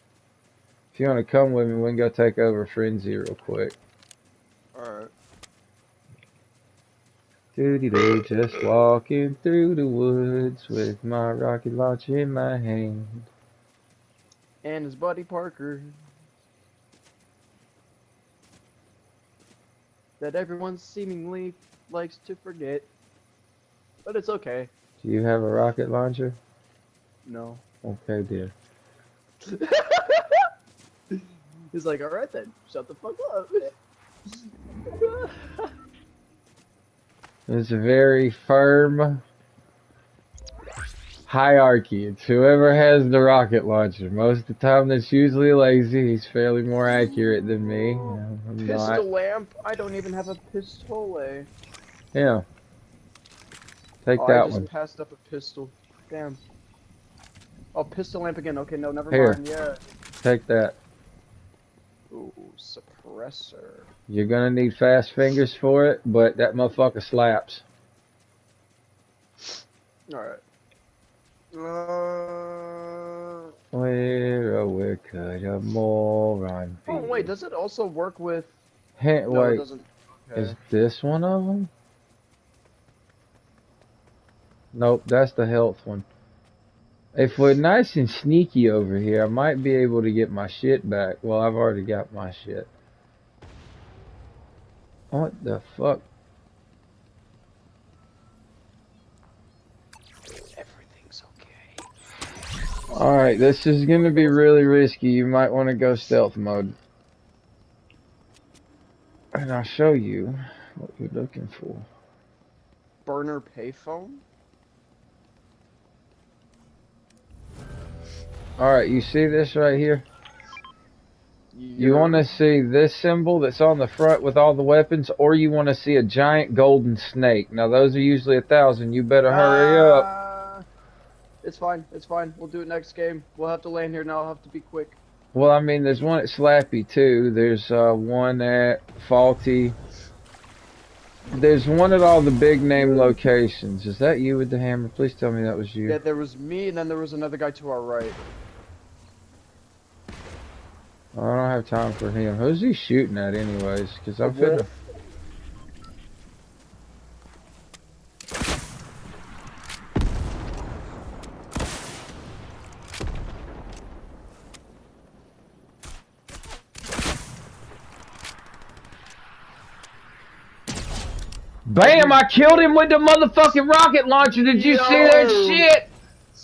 If you want to come with me, we can go take over Frenzy real quick. Alright. Doody doo, just walking through the woods with my rocket launcher in my hand. And his buddy Parker. That everyone seemingly likes to forget. But it's okay. Do you have a rocket launcher? No. Okay, dear. He's like, alright then, shut the fuck up. It's a very firm hierarchy. It's whoever has the rocket launcher. Most of the time, that's usually lazy. He's fairly more accurate than me. No, I'm pistol not. lamp? I don't even have a pistol. Eh? Yeah. Take oh, I just one. passed up a pistol. Damn. Oh, pistol lamp again. Okay, no, never Here. mind. Yeah. Take that. Ooh, suppressor. You're gonna need fast fingers for it, but that motherfucker slaps. Alright. Uh... We're a wicked a moron. Oh, wait, does it also work with... Hey, No, it wait, doesn't. is this one of them? Nope, that's the health one. If we're nice and sneaky over here, I might be able to get my shit back. Well, I've already got my shit. What the fuck? Everything's okay. Alright, this is gonna be really risky. You might want to go stealth mode. And I'll show you what you're looking for. Burner payphone? Alright, you see this right here? You want to see this symbol that's on the front with all the weapons, or you want to see a giant golden snake? Now, those are usually a thousand. You better hurry up. Uh, It's fine, it's fine. We'll do it next game. We'll have to land here now. I'll have to be quick. Well, I mean, there's one at Slappy, too. There's uh, one at Faulty. There's one at all the big name locations. Is that you with the hammer? Please tell me that was you. Yeah, there was me, and then there was another guy to our right. I don't have time for him. Who's he shooting at, anyways? Because I'm A Bam! I killed him with the motherfucking rocket launcher. Did you see that shit?